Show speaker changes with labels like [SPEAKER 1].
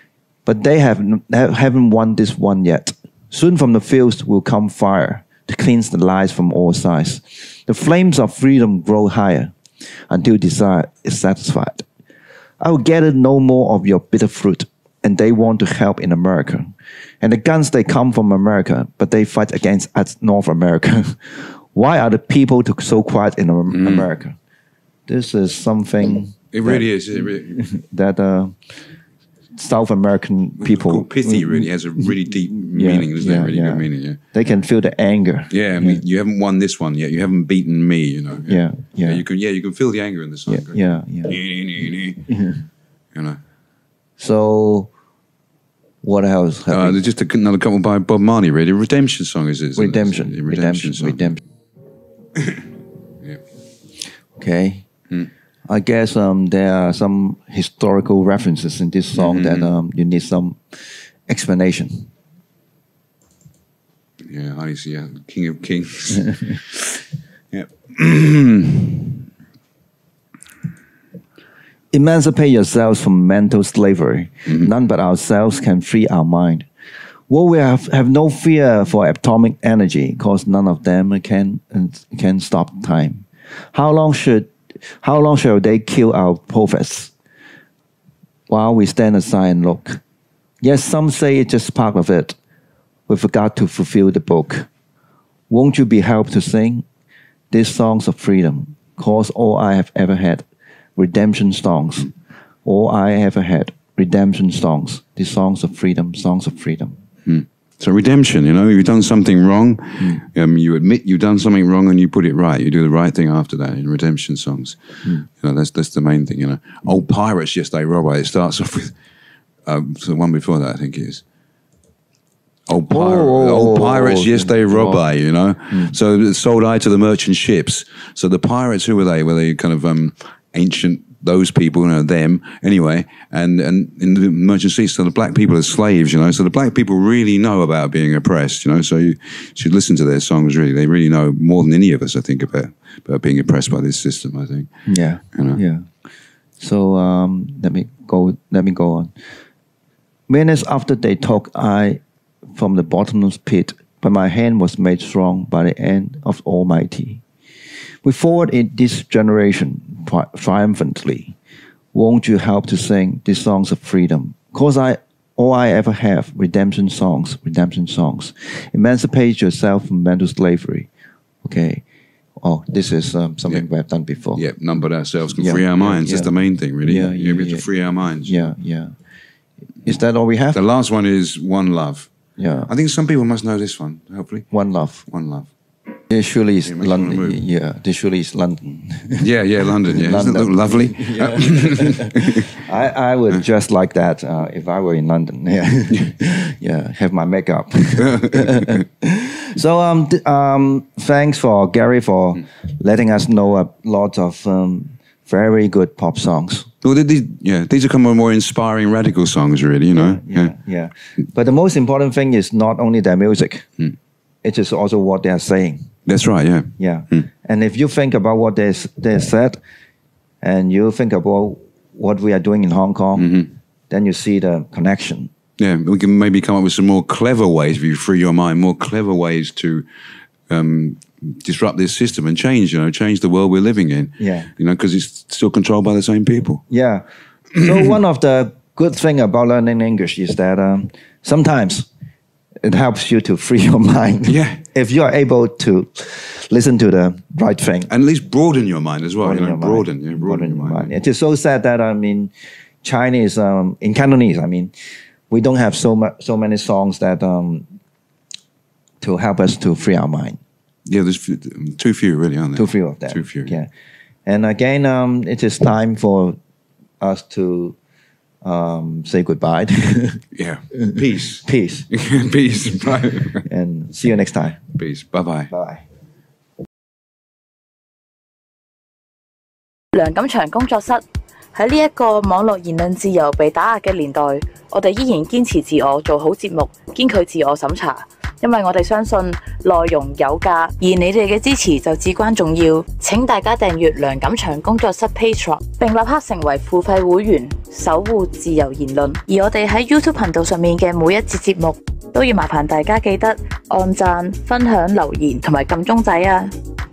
[SPEAKER 1] But they have haven't won this one yet. Soon from the fields will come fire to cleanse the lies from all sides. The flames of freedom grow higher until desire is satisfied. I will gather no more of your bitter fruit, and they want to help in America. And the guns they come from America, but they fight against us North America. Why are the people to- so quiet in Am- America? This is something
[SPEAKER 2] It really is. It really,
[SPEAKER 1] that uh, South American people
[SPEAKER 2] called pithy really has a really deep
[SPEAKER 1] Yeah,
[SPEAKER 2] meaning, doesn't
[SPEAKER 1] yeah,
[SPEAKER 2] it? Really
[SPEAKER 1] yeah.
[SPEAKER 2] good meaning. Yeah.
[SPEAKER 1] they can feel the anger.
[SPEAKER 2] Yeah, I mean, you haven't won this one yet. You haven't beaten me. You know.
[SPEAKER 1] Yeah, yeah.
[SPEAKER 2] you can. Yeah, you can feel the anger in the song.
[SPEAKER 1] Yeah, yeah, yeah.
[SPEAKER 2] You know.
[SPEAKER 1] So, what else?
[SPEAKER 2] Uh,
[SPEAKER 1] we-
[SPEAKER 2] just a, another couple by Bob Marley. Really, redemption song is it? isn't it?
[SPEAKER 1] redemption, redemption, redemption.
[SPEAKER 2] Yeah.
[SPEAKER 1] Okay.
[SPEAKER 2] Hmm.
[SPEAKER 1] I guess um, there are some historical references in this song
[SPEAKER 2] Mm-hmm.
[SPEAKER 1] that um, you need some explanation.
[SPEAKER 2] Yeah, I see. Yeah, King of Kings. yeah.
[SPEAKER 1] Emancipate yourselves from mental slavery.
[SPEAKER 2] Mm-hmm.
[SPEAKER 1] None but ourselves can free our mind. Well, we have, have no fear for atomic energy, because none of them can can stop time. How long should how long shall they kill our prophets? While we stand aside and look. Yes, some say it's just part of it. We forgot to fulfill the book. Won't you be helped to sing these songs of freedom? Cause all I have ever had, redemption songs. All I ever had, redemption songs. These songs of freedom, songs of freedom.
[SPEAKER 2] So redemption, you know, you've done something wrong, um, you admit you've done something wrong, and you put it right. You do the right thing after that in redemption songs. You know, that's that's the main thing. You know, old pirates, yes, they rob. It starts off with um, so the one before that, I think it is. Old, pirate,
[SPEAKER 1] oh,
[SPEAKER 2] old pirates, yes, they rob
[SPEAKER 1] oh.
[SPEAKER 2] I, you know. So sold I to the merchant ships. So the pirates, who were they? Were they kind of um, ancient? Those people, you know, them anyway, and and in the emergency, so the black people are slaves, you know. So the black people really know about being oppressed, you know. So you should listen to their songs. Really, they really know more than any of us, I think, about about being oppressed by this system. I think.
[SPEAKER 1] Yeah.
[SPEAKER 2] You know?
[SPEAKER 1] Yeah. So um, let me go. Let me go on. Minutes after they took I from the bottomless pit, but my hand was made strong by the hand of Almighty. We forward in this generation tri- triumphantly. Won't you help to sing these songs of freedom? Cause I all I ever have, redemption songs, redemption songs. Emancipate yourself from mental slavery. Okay. Oh, this is um, something
[SPEAKER 2] Yeah.
[SPEAKER 1] we have done before.
[SPEAKER 2] Yeah, none but ourselves can
[SPEAKER 1] Yeah,
[SPEAKER 2] free our
[SPEAKER 1] yeah,
[SPEAKER 2] minds. That's the main thing, really.
[SPEAKER 1] Yeah,
[SPEAKER 2] you
[SPEAKER 1] yeah,
[SPEAKER 2] have to
[SPEAKER 1] yeah.
[SPEAKER 2] free our minds.
[SPEAKER 1] Yeah, yeah. Is that all we have?
[SPEAKER 2] The last one is one love.
[SPEAKER 1] yeah.
[SPEAKER 2] I think some people must know this one. Hopefully,
[SPEAKER 1] One love.
[SPEAKER 2] one love.
[SPEAKER 1] This surely is
[SPEAKER 2] You
[SPEAKER 1] London. Yeah, surely is London.
[SPEAKER 2] Yeah, yeah, London. Yeah, doesn't it look
[SPEAKER 1] London.
[SPEAKER 2] lovely?
[SPEAKER 1] I, I would just like that uh, if I were in London. Yeah, yeah. Have my makeup. so um, um, thanks for Gary for letting us know a lot of um, very good pop songs.
[SPEAKER 2] Well, these, yeah, these are kind of more inspiring, radical songs, really. You know.
[SPEAKER 1] yeah, yeah. But the most important thing is not only their music; it is also what they are saying.
[SPEAKER 2] That's right. Yeah.
[SPEAKER 1] Yeah. And if you think about what they they said, and you think about what we are doing in Hong Kong, then you see the connection.
[SPEAKER 2] Yeah, we can maybe come up with some more clever ways if you free your mind, more clever ways to um, disrupt this system and change. You know, change the world we're living in.
[SPEAKER 1] Yeah.
[SPEAKER 2] You know, because it's still controlled by the same people.
[SPEAKER 1] Yeah. So one of the good thing about learning English is that um, sometimes it helps you to free your mind.
[SPEAKER 2] Yeah.
[SPEAKER 1] If you are able to listen to the right thing.
[SPEAKER 2] And at least broaden your mind as well.
[SPEAKER 1] broaden
[SPEAKER 2] you know,
[SPEAKER 1] your mind.
[SPEAKER 2] broaden, yeah, broaden, your mind.
[SPEAKER 1] It is so sad that I mean, Chinese um, in Cantonese. I mean, we don't have so much so many songs that um, to help us to free our mind.
[SPEAKER 2] Yeah, there's few, too few, really, aren't there?
[SPEAKER 1] Too few of them.
[SPEAKER 2] Too few.
[SPEAKER 1] Yeah. And again, um, it is time for us to um, say goodbye.
[SPEAKER 2] yeah. Peace.
[SPEAKER 1] Peace.
[SPEAKER 2] Peace. Bye.
[SPEAKER 1] and see you next time.
[SPEAKER 2] Peace. Bye bye.
[SPEAKER 1] Bye.
[SPEAKER 3] 梁錦祥工作室喺呢一個網絡言論自由被打壓嘅年代，我哋依然堅持自我，做好節目，堅拒自我審查。因為我哋相信內容有價，而你哋嘅支持就至關重要。請大家訂閱梁錦祥工作室 Patreon，並立刻成為付費會員，守護自由言論。而我哋喺 YouTube 頻道上面嘅每一節節目，都要麻煩大家記得按讚、分享、留言同埋撳鐘仔啊！